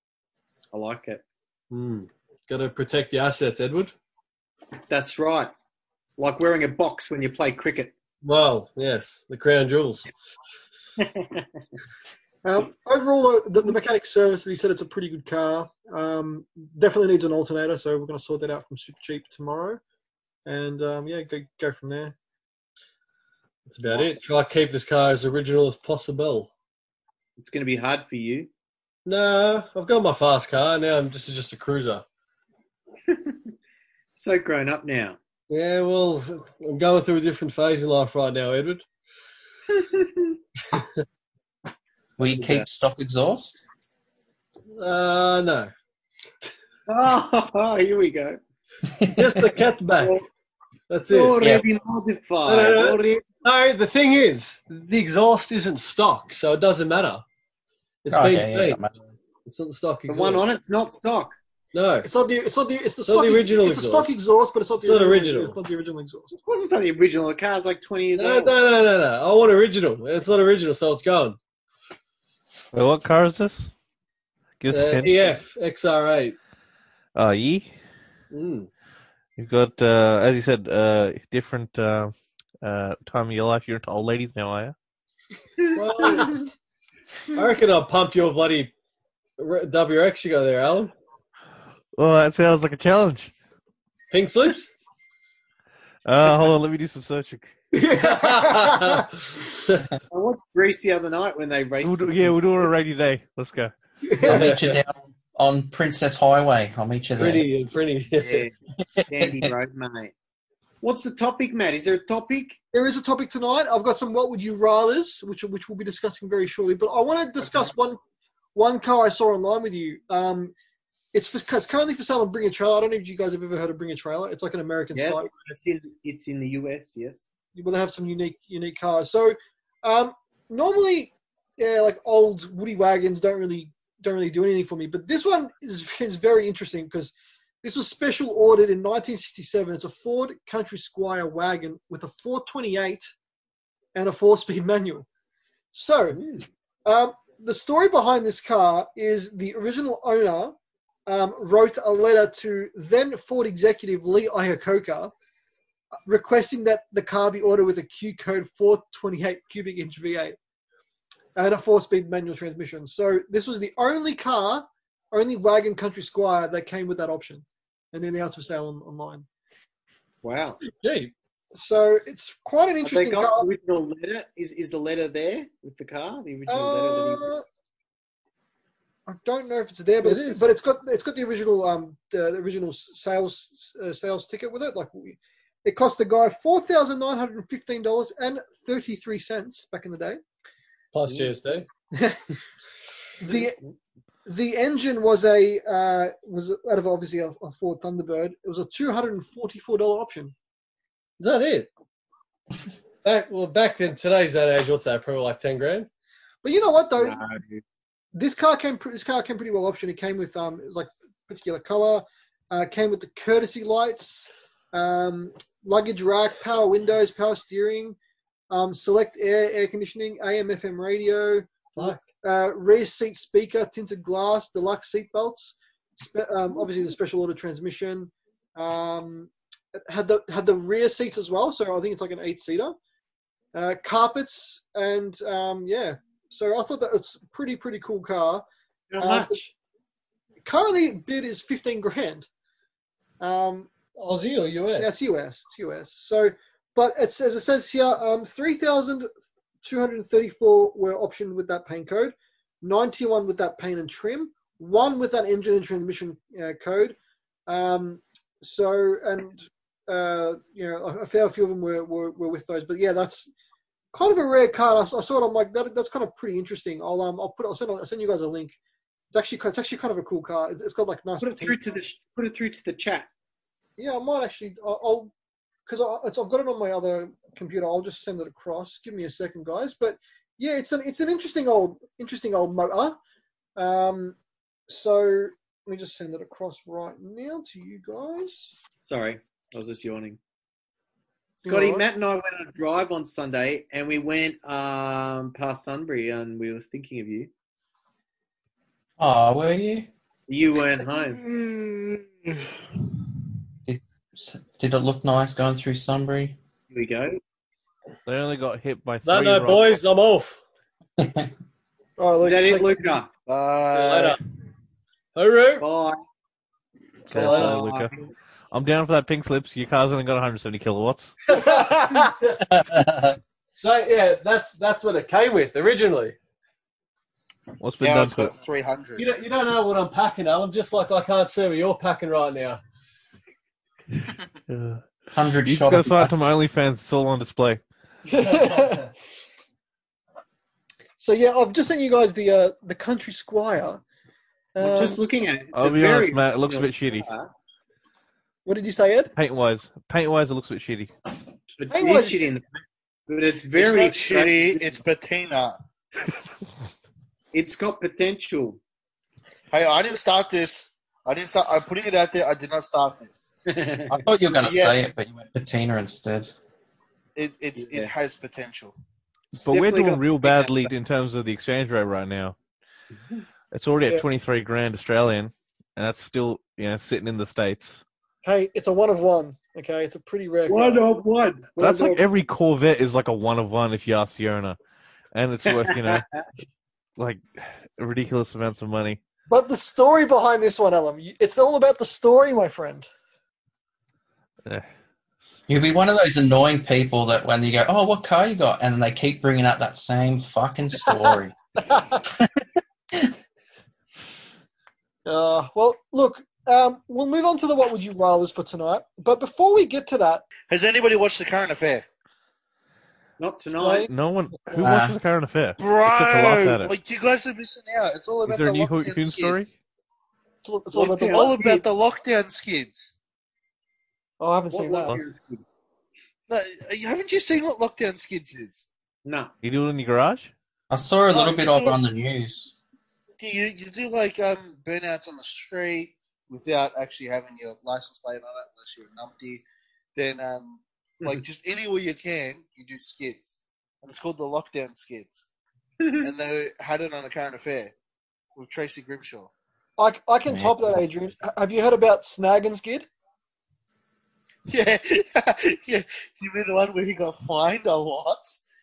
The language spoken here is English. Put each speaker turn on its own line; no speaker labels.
I like it.
Mm. Got to protect the assets, Edward.
That's right. Like wearing a box when you play cricket.
Well, yes, the crown jewels.
Um, overall, uh, the, the mechanic service, he said it's a pretty good car. Um, definitely needs an alternator, so we're going to sort that out from Super Cheap tomorrow. And um, yeah, go, go from there.
That's about it. Try to keep this car as original as possible.
It's going to be hard for you.
No, I've got my fast car now. I'm just just a cruiser.
So grown up now.
Yeah, well, I'm going through a different phase in life right now, Edward.
Will you keep stock exhaust?
Uh, no.
oh, here we go.
Just the cat back. That's
It's
it.
already modified.
No, no, no.
Already.
No, the thing is, the exhaust isn't stock, so it doesn't matter. It's
Oh,
been
okay, yeah,
made.
don't matter.
It's not the stock
The
exhaust.
one on it's not stock.
No.
It's not the it's not the it's the,
It's not
stock-
the
e-,
original
It's a stock
exhaust.
exhaust, but it's not the
It's not original.
It's not the original exhaust.
Of course, it's not the original. The car's like 20 years
No, no,
old.
no, no, no. I want original. It's not original, so it's gone.
Wait, what car is this? Give us a
Uh,
hint.
EF XR8.
Oh, ye.
Mm.
You've got, uh, as you said, uh, different uh, uh, time of your life. You're into old ladies now, are you?
Well, I reckon I'll pump your bloody R- WX you got there, Alan.
Well, that sounds like a challenge.
Pink slips.
Uh, hold on, let me do some searching.
I'll
I watched Greece the other night when they raced.
We'll do,
the-
yeah, we'll do it on a rainy day. Let's go.
I'll meet you down on Princess Highway. I'll meet you there.
Pretty, pretty.
Yeah. Sandy Road, mate. What's the topic, Matt? Is there a topic?
there is a topic tonight. I've got some what would you rather's, which which we'll be discussing very shortly. But I want to discuss one one car I saw online with you. Um, it's for, it's currently for sale on Bring a Trailer. I don't know if you guys have ever heard of Bring a Trailer. It's like an American
Yes,
site.
it's in, it's in the US. Yes.
Well, they have some unique unique cars. So um, normally, yeah, like old Woody wagons don't really don't really do anything for me. But this one is is very interesting because this was special ordered in 1967. It's a Ford Country Squire wagon with a 428 and a four-speed manual. So um, the story behind this car is the original owner. Um, wrote a letter to then Ford executive Lee Iacocca, requesting that the car be ordered with a Q code 428 cubic inch V8 and a four speed manual transmission. So this was the only car, only wagon country squire that came with that option. And then now it's for sale on, online.
Wow.
Yeah,
So it's quite an
Have they
interesting
got
car.
the original letter? Is is the letter there with the car? The original letter. That he...
Uh, I don't know if it's there, but
It
it's,
is.
but it's got it's got the original um the, the original s- sales uh, sales ticket with it. Like we- it cost the guy four thousand nine hundred and fifteen dollars and thirty three cents back in the day.
plus GSD.
the the engine was a uh, was out of obviously a, a Ford Thunderbird. It was a two hundred and forty four dollar option.
Is that it? Back well, back in today's that age, what's that? Probably like ten grand.
But you know what though,
No.
this car came pre- this car came pretty well optioned. It came with um like particular color, uh, came with the courtesy lights, um, luggage rack, power windows, power steering, um, select air air conditioning, AM FM radio,
Fuck.
uh, rear seat speaker, tinted glass, deluxe seat belts, spe- um, obviously the special order transmission. Um, it had the had the rear seats as well, so I think it's like an eight seater. Uh, carpets and um, yeah, so I thought that it's a pretty pretty cool car.
How
Uh,
much?
Currently bid is fifteen grand. Um,
Aussie or US?
that's US. It's US. So, but it's as it says here, um, three thousand two hundred thirty-four were optioned with that paint code, ninety-one with that paint and trim, one with that engine and transmission uh, code. Um, so, and uh, you know, a, a fair few of them were, were were with those. But yeah, that's kind of a rare card. I, s- I saw it. I'm like, that, that's kind of pretty interesting. I'll um, I'll put, I'll send, I'll send you guys a link. It's actually, it's actually kind of a cool car. It's, it's got like nice.
Put it
paint.
through to the sh- put it through to the chat.
Yeah, I might actually. I- I'll because it's I've got it on my other computer. I'll just send it across. Give me a second, guys. But yeah, it's an it's an interesting old interesting old motor. Um, so let me just send it across right now to you guys.
Sorry, I was just yawning.
You
Scotty,
alright?
Matt, and I went on a drive on Sunday, and we went um, past Sunbury, and we were thinking of you.
Oh, were you?
You weren't home.
Mm.
S- Did it look nice going through Sunbury?
Here we go.
They only got hit by three.
No, no,
rocks.
boys, I'm off.
Oh,
Is
look,
that
take-
it, Luca?
Uh,
Later. Hooroo.
Bye.
See you later, Luca. I'm down for that pink slips. Your car's only got 170 kilowatts.
So yeah, that's that's what it came with originally.
What's been
now
done
it's
to it?
got 300.
You don't, you don't know what I'm packing, Alan. Just like I can't see what you're packing right now.
Hundred
You just got to
shots.
sign up to my OnlyFans. It's all on display.
so yeah, I've just sent you guys the uh, the Country Squire.
I'm
Um,
just looking at it. It's
I'll
a
be
very uh,
honest, Matt. It looks a bit
original
shitty.
car,
what did you say, Ed?
Paint wise, paint wise, it looks a bit shitty.
But
Hey,
it
what-
is shitty in the back, but
It's
it's very
not shitty.
attractive.
It's patina.
it's got potential.
Hey, I didn't start this. I didn't start. I'm putting it out there. I did not start this.
I thought you were going to
Yes.
say it, but you went patina instead.
It it's,
Yeah.
it has potential.
But we're
definitely
doing
got
real
something that-
badly in terms of the exchange rate right now. It's already at
Yeah.
23 grand Australian, and that's still you know sitting in the states.
Hey, it's a one of one. Okay, it's a pretty rare. car.
one of one.
That's like every Corvette is like a one of one if you ask the owner. and it's worth you know like ridiculous amounts of money.
But the story behind this one, Alan, you- it's all about the story, my friend.
You'll be one of those annoying people that when you go, oh, what car you got? And they keep bringing up that same fucking story.
Uh, well, look, um, we'll move on to the what would you rather's for tonight. But before we get to that,
Has anybody watched The Current Affair?
Not tonight.
No one who
Uh,
watches the current affair.
Bro,
Except to laugh at it.
like you guys are missing out. It's all
Is
about
there a
the
new
lockdown
Hoon
skids.
story?
it's all, it's all about
It's
the
Yeah.
all
what?
about the lockdown skids.
Oh, I haven't
What
seen that.
lockdown
one.
skid?
No, you- haven't you seen what lockdown skids is?
No.
You do it in your garage?
I saw a
Oh,
little
you
bit of
do
it
it-
on the news.
Do you you do like um burnouts on the street without actually having your license plate on it unless you're an umpty? Then um like just anywhere you can, you do skids, and it's called the lockdown skids. and they had it on a current affair with Tracy Grimshaw.
I, I can
Man.
top that, Adrian. H- Have you heard about Snag and Skid?
Yeah, yeah. You mean the one where he got fined a lot?